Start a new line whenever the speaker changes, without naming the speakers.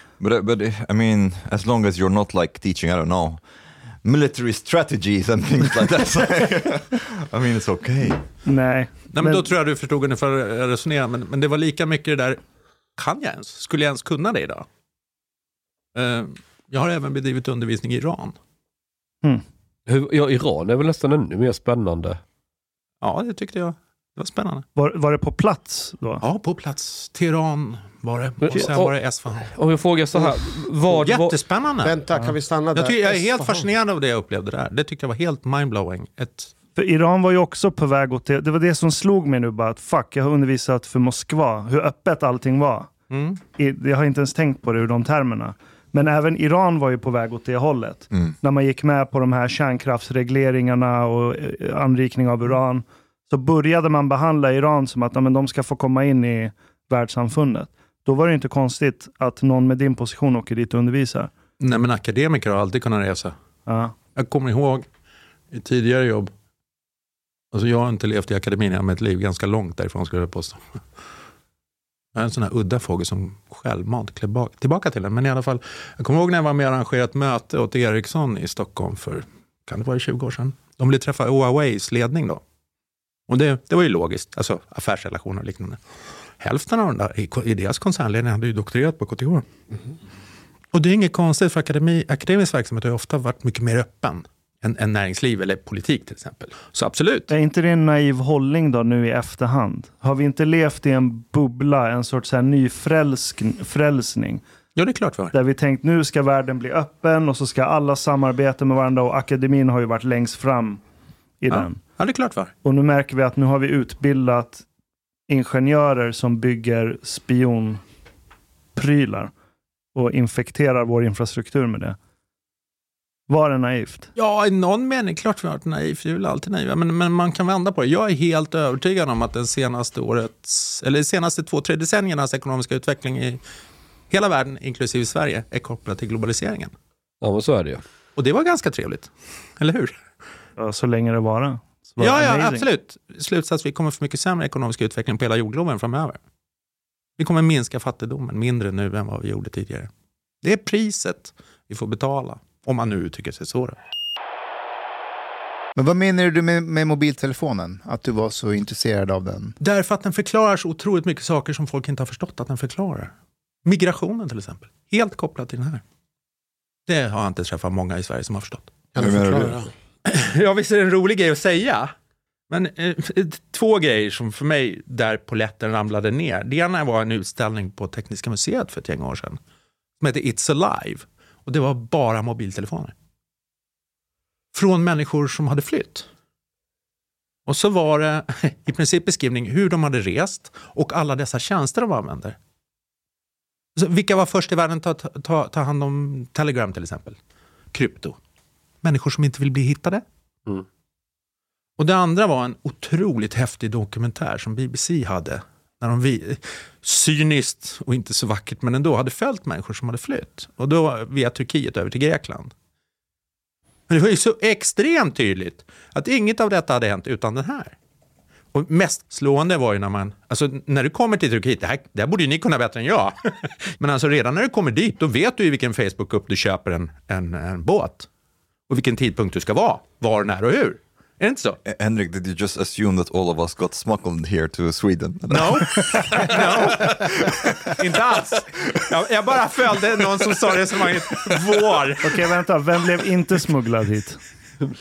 but, but I mean, as long as you're not like teaching, I don't know, military strategies and things like that. I mean, it's okay.
Nej.
Nej, men,
Men-
då tror jag du förstod ungefär hur jag resonerar. Men, men det var lika mycket det där, kan jag ens? Skulle jag ens kunna det idag? Eh, jag har även bedrivit undervisning i Iran.
Hur, ja, Iran är väl nästan ännu mer spännande.
Ja, det tyckte jag. Det var spännande.
Var, var det på plats då?
Ja, på plats. Teheran var det.
Men-
Och sen
och-
var det Esfahan.
Om jag frågar så här. Vad, vad,
Jättespännande.
Vänta, kan vi stanna där?
Jag, tycker, jag är helt
Esfahan.
fascinerad av det jag upplevde där. Det tyckte jag var helt mindblowing. Ett,
För Iran var ju också på väg åt det. Det var det som slog mig nu bara att fuck, jag har undervisat för Moskva. Hur öppet allting var.
mm.
I- Jag har inte ens tänkt på det ur de termerna. Men även Iran var ju på väg åt det hållet.
Mm.
När man gick med på de här kärnkraftsregleringarna och eh, anrikning av uran så började man behandla Iran som att ja, men de ska få komma in i världssamfundet. Då var det ju inte konstigt att någon med din position åker dit och undervisar.
Nej, men akademiker har alltid kunnat resa.
Ja.
Jag kommer ihåg i tidigare jobb, alltså jag har inte levt i akademin hela mitt liv, ganska långt därifrån skulle jag påstå. Jag är en sån här udda fågel som självmant klär bak- tillbaka till den. Men i alla fall, jag kommer ihåg när jag var med och arrangerade ett möte åt Ericsson i Stockholm för, kan det vara 20 år sedan? De ville träffa Huaweis ledning då. Och det, det var ju logiskt, alltså affärsrelationer och liknande. Hälften av de där i, i deras koncernledning hade ju doktorerat på KTH. Och det är inget konstigt, för akademi, akademisk verksamhet har ju ofta varit mycket mer öppen än, än näringsliv eller politik till exempel. Så absolut.
Är inte det en naiv hållning då nu i efterhand? Har vi inte levt i en bubbla, en sorts så här nyfrälsning?
Ja, det är klart vi har.
Där vi tänkt nu ska världen bli öppen och så ska alla samarbeta med varandra och akademin har ju varit längst fram i
Ja.
den.
Ja, det är klart vi har.
Och nu märker vi att nu har vi utbildat ingenjörer som bygger spionprylar och infekterar vår infrastruktur med det. Var det naivt?
Ja, i någon mening klart vi har varit naiv. Vi är väl alltid naiva. Men, men man kan vända på det. Jag är helt övertygad om att den senaste årets, eller de senaste två, tre decenniernas ekonomiska utveckling i hela världen, inklusive Sverige, är kopplad till globaliseringen.
ja, men så är det ju.
Och det var ganska trevligt. Eller hur?
Ja, så länge det vara. Så var det
ja, ja,
amazing.
absolut. Slutsats, vi kommer få mycket sämre ekonomisk utveckling på hela jordgloben framöver. Vi kommer minska fattigdomen mindre nu än vad vi gjorde tidigare. Det är priset vi får betala, om man nu uttrycker sig så. Då.
Men vad menar du med, med mobiltelefonen? Att du var så intresserad av den?
Därför att den förklarar så otroligt mycket saker som folk inte har förstått att den förklarar. Migrationen till exempel, helt kopplad till den här. Det har jag inte träffat många i Sverige som har förstått.
Kan du
Hur menar du?
förklara?
Ja, visst är det en rolig grej att säga. Men eh, två grejer som för mig där poletten ramlade ner. Det ena var en utställning på Tekniska museet för ett gäng år sedan. Som hette It's Alive. Och det var bara mobiltelefoner. Från människor som hade flytt. Och så var det i princip beskrivning hur de hade rest och alla dessa tjänster de använder. Så vilka var först i världen att ta, ta, ta hand om Telegram till exempel? Krypto. Människor som inte vill bli hittade. Och det andra var en otroligt häftig dokumentär som BBC hade. När de vi, cyniskt och inte så vackert, men ändå hade följt människor som hade flytt. Och då via Turkiet över till Grekland. Men det var ju så extremt tydligt att inget av detta hade hänt utan den här. Och mest slående var ju när man, alltså när du kommer till Turkiet, det här, det här borde ju ni kunna bättre än jag. Men alltså redan när du kommer dit, då vet du ju vilken Facebook-grupp du köper en, en, en båt. Och vilken tidpunkt du ska vara, var, när och hur. Är det inte så?
Henrik, did you just assume that all of us got smuggled here to Sweden?
No. no. Inte alls. Jag, jag bara följde någon som sa resonemanget vår.
Okej, vänta. Vem blev inte smugglad hit?